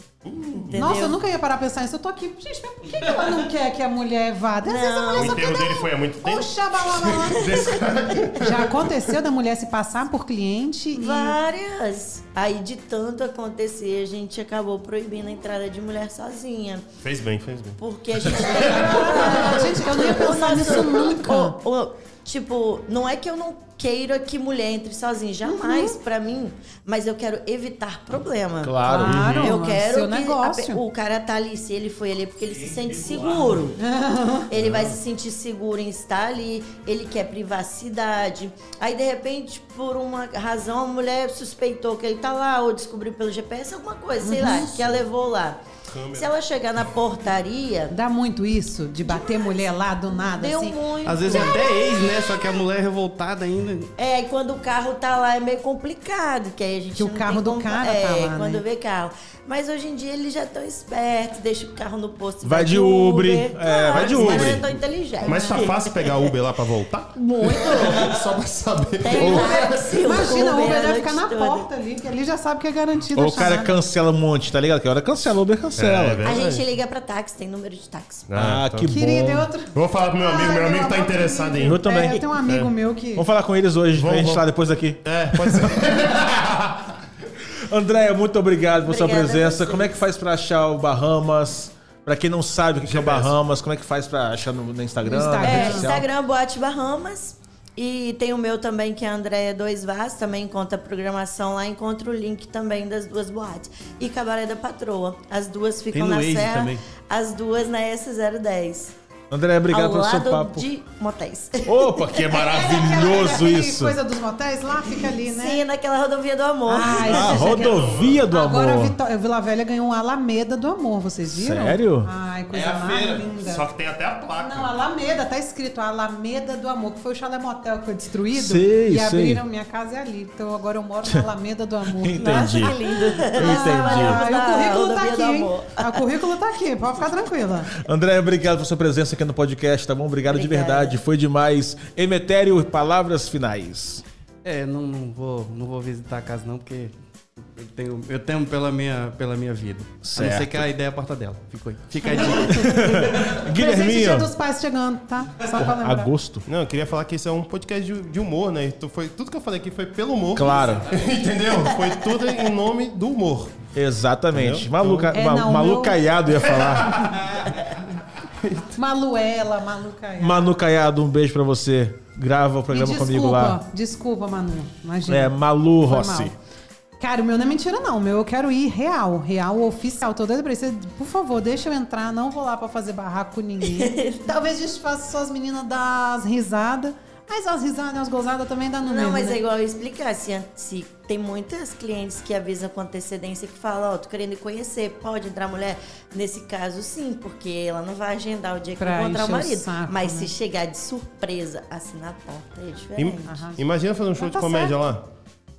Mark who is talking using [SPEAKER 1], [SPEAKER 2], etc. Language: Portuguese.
[SPEAKER 1] Entendeu?
[SPEAKER 2] Nossa, eu nunca ia parar pra pensar nisso. Eu tô aqui. Gente, mas por que, que ela não quer que a mulher vá? Às vezes a
[SPEAKER 3] O
[SPEAKER 2] mulher só quer
[SPEAKER 3] enterro
[SPEAKER 2] dar
[SPEAKER 3] dele foi há muito
[SPEAKER 2] um- um
[SPEAKER 3] tempo.
[SPEAKER 2] xabalalá.
[SPEAKER 3] Desse cara.
[SPEAKER 2] Já aconteceu da mulher se passar por cliente e.
[SPEAKER 1] Várias. Aí de tanto acontecer, a gente acabou proibindo a entrada de mulher sozinha.
[SPEAKER 3] Fez bem, fez bem.
[SPEAKER 1] Porque a gente
[SPEAKER 2] Ah, gente, eu não ia pensar nisso nunca.
[SPEAKER 1] O- o- tipo, não é que eu não queira que mulher entre sozinha, jamais
[SPEAKER 2] Uhum.
[SPEAKER 1] pra mim, mas eu quero evitar problema.
[SPEAKER 3] Claro.
[SPEAKER 2] Claro,
[SPEAKER 1] Eu
[SPEAKER 2] é
[SPEAKER 1] quero
[SPEAKER 2] seu
[SPEAKER 1] que a pe-
[SPEAKER 2] negócio.
[SPEAKER 1] o cara tá ali, se ele foi ali, é porque ele se sente seguro. ele
[SPEAKER 2] Ah.
[SPEAKER 1] vai se sentir seguro em estar ali, ele quer privacidade. Aí, de repente, por uma razão, a mulher suspeitou que ele tá lá, ou descobriu pelo GPS alguma coisa, sei lá, que a levou lá. Se ela chegar na portaria,
[SPEAKER 2] Dá muito isso de bater mulher lá do nada,
[SPEAKER 1] deu
[SPEAKER 2] assim.
[SPEAKER 1] muito.
[SPEAKER 4] Às vezes é até ex, né? Só que a mulher é revoltada ainda.
[SPEAKER 1] É, e quando o carro tá lá é meio complicado, que aí a gente
[SPEAKER 2] Que o
[SPEAKER 1] não
[SPEAKER 2] carro
[SPEAKER 1] tem
[SPEAKER 2] do
[SPEAKER 1] como-
[SPEAKER 2] cara
[SPEAKER 1] é,
[SPEAKER 2] tá lá,
[SPEAKER 1] quando
[SPEAKER 2] né?
[SPEAKER 1] vê carro. Mas hoje em dia eles já estão espertos, deixa o carro no posto. e
[SPEAKER 5] Vai de Uber, é,
[SPEAKER 1] Claro,
[SPEAKER 3] vai de
[SPEAKER 1] os caras
[SPEAKER 3] Uber.
[SPEAKER 1] já tão inteligentes.
[SPEAKER 3] Mas tá fácil pegar Uber lá pra voltar? Muito. Só pra saber.
[SPEAKER 1] Tem
[SPEAKER 3] Ou-
[SPEAKER 1] táxi,
[SPEAKER 2] Imagina, o Uber
[SPEAKER 1] a
[SPEAKER 2] vai ficar na
[SPEAKER 1] noite toda.
[SPEAKER 2] porta ali, que ali já sabe que é garantido.
[SPEAKER 5] Ou
[SPEAKER 2] a
[SPEAKER 5] o cara
[SPEAKER 2] chamada.
[SPEAKER 5] cancela um monte, tá ligado? Que hora cancela, o Uber
[SPEAKER 3] É,
[SPEAKER 5] cancela.
[SPEAKER 3] velho.
[SPEAKER 1] A gente liga pra táxi, tem número de táxi.
[SPEAKER 5] ah,
[SPEAKER 3] tá.
[SPEAKER 5] que bom.
[SPEAKER 2] Querida, é outro.
[SPEAKER 3] Vou falar pro meu amigo,
[SPEAKER 2] Ai,
[SPEAKER 3] meu amigo tá
[SPEAKER 2] amor,
[SPEAKER 3] interessado em.
[SPEAKER 5] Eu também.
[SPEAKER 2] É, eu tenho um amigo meu que.
[SPEAKER 5] Vamos falar com eles hoje, pra
[SPEAKER 3] Vamos,
[SPEAKER 5] gente
[SPEAKER 3] vamos.
[SPEAKER 5] estar depois aqui.
[SPEAKER 3] É, pode ser.
[SPEAKER 5] Andréia, muito obrigado por sua
[SPEAKER 1] Obrigada a
[SPEAKER 5] presença.
[SPEAKER 1] vocês.
[SPEAKER 5] Como é que faz pra achar o Bahamas? Pra quem não sabe o que que é o Bahamas, como é que faz pra achar no, no Instagram?
[SPEAKER 2] No
[SPEAKER 5] na Ah, rede
[SPEAKER 2] Instagram.
[SPEAKER 1] É,
[SPEAKER 2] Legal.
[SPEAKER 5] social?
[SPEAKER 1] Instagram, Boate Bahamas. E tem o meu também, que é Andréia Dois Vaz, também conta a programação lá, encontra o link também das duas boates. E Cabaré da Patroa. As duas ficam
[SPEAKER 4] no
[SPEAKER 1] na
[SPEAKER 4] Waze
[SPEAKER 1] Serra,
[SPEAKER 4] também.
[SPEAKER 1] as duas na S010.
[SPEAKER 5] Andréia, obrigado
[SPEAKER 1] ao
[SPEAKER 5] pelo seu
[SPEAKER 1] lado
[SPEAKER 5] papo.
[SPEAKER 1] de motéis.
[SPEAKER 5] Opa, que é maravilhoso
[SPEAKER 2] aquela
[SPEAKER 5] isso.
[SPEAKER 2] coisa dos motéis lá, fica ali, né? Ah,
[SPEAKER 1] Sim, Ah, naquela rodovia do amor.
[SPEAKER 2] Ai,
[SPEAKER 5] A
[SPEAKER 2] gente,
[SPEAKER 5] rodovia do
[SPEAKER 2] é Agora a
[SPEAKER 5] amor.
[SPEAKER 2] Vitó- Vila Velha ganhou um Alameda do Amor, vocês viram?
[SPEAKER 5] Sério?
[SPEAKER 2] Ai,
[SPEAKER 3] É
[SPEAKER 2] coisa
[SPEAKER 3] a
[SPEAKER 2] mais
[SPEAKER 3] feira.
[SPEAKER 2] linda.
[SPEAKER 3] Só que tem até a placa.
[SPEAKER 2] Não, Alameda, tá escrito Alameda do Amor, que foi o chalé motel que foi destruído.
[SPEAKER 5] Sei,
[SPEAKER 2] e
[SPEAKER 5] sei.
[SPEAKER 2] abriram minha casa é ali. Então agora eu moro na Alameda do Amor.
[SPEAKER 5] Entendi.
[SPEAKER 2] Ah,
[SPEAKER 1] Entendi.
[SPEAKER 2] o currículo tá
[SPEAKER 1] Rodovia
[SPEAKER 2] aqui,
[SPEAKER 1] do
[SPEAKER 2] hein?
[SPEAKER 1] Amor.
[SPEAKER 2] O currículo tá aqui, pode ficar tranquila.
[SPEAKER 5] André, obrigado pela sua presença aqui no podcast, tá bom? Obrigado de
[SPEAKER 1] Obrigada.
[SPEAKER 5] verdade, foi demais. Emetério, palavras finais.
[SPEAKER 4] É, não, não, vou, não vou visitar a casa não, porque eu tenho, eu temo pela minha, pela minha vida. A não ser
[SPEAKER 5] Certo.
[SPEAKER 4] que a ideia é a porta dela. Ficou aí. Fica a dica.
[SPEAKER 2] Presente dia
[SPEAKER 5] Guilherminho,
[SPEAKER 2] dos pais chegando, tá? Só pra lembrar.
[SPEAKER 5] agosto.
[SPEAKER 3] Não, eu queria falar que isso é um podcast de, de humor, né? Tu foi, tudo que eu falei aqui foi pelo humor.
[SPEAKER 5] Claro.
[SPEAKER 3] Entendeu? Foi tudo em nome do humor.
[SPEAKER 5] Exatamente.
[SPEAKER 3] Entendeu?
[SPEAKER 5] Maluca,
[SPEAKER 2] É,
[SPEAKER 5] ma-
[SPEAKER 2] não,
[SPEAKER 5] Malu
[SPEAKER 2] meu-
[SPEAKER 5] Caiado ia falar.
[SPEAKER 2] Maluela, é. Malucaia.
[SPEAKER 5] Manu Caiado, um beijo pra você. Grava o
[SPEAKER 2] Me
[SPEAKER 5] programa
[SPEAKER 2] desculpa,
[SPEAKER 5] comigo lá.
[SPEAKER 2] desculpa, Manu. Imagina.
[SPEAKER 5] É, Malu
[SPEAKER 2] Foi
[SPEAKER 5] Rossi.
[SPEAKER 2] mal. Cara, o meu não é mentira, não. O Meu, eu quero ir real, real, oficial. Tô doida pra isso. Por favor, deixa eu entrar. Não vou lá pra fazer barraco com ninguém. Talvez a gente faça só as meninas dar as risadas. Mas as risadas, as gozadas também dá no
[SPEAKER 1] Não,
[SPEAKER 2] mesmo,
[SPEAKER 1] mas
[SPEAKER 2] né?
[SPEAKER 1] é igual eu explicar, se, se tem muitas clientes que avisam com antecedência que falam, ó, tô querendo conhecer, pode entrar mulher? Nesse caso, sim, porque ela não vai agendar o dia que
[SPEAKER 2] Pra
[SPEAKER 1] encontrar o
[SPEAKER 2] encher o
[SPEAKER 1] marido.
[SPEAKER 2] saco,
[SPEAKER 1] mas
[SPEAKER 2] né?
[SPEAKER 1] se chegar de surpresa, assim na porta, é
[SPEAKER 3] Im-
[SPEAKER 1] diferente.
[SPEAKER 3] Imagina fazer um show
[SPEAKER 2] Mas tá
[SPEAKER 3] de comédia
[SPEAKER 2] certo.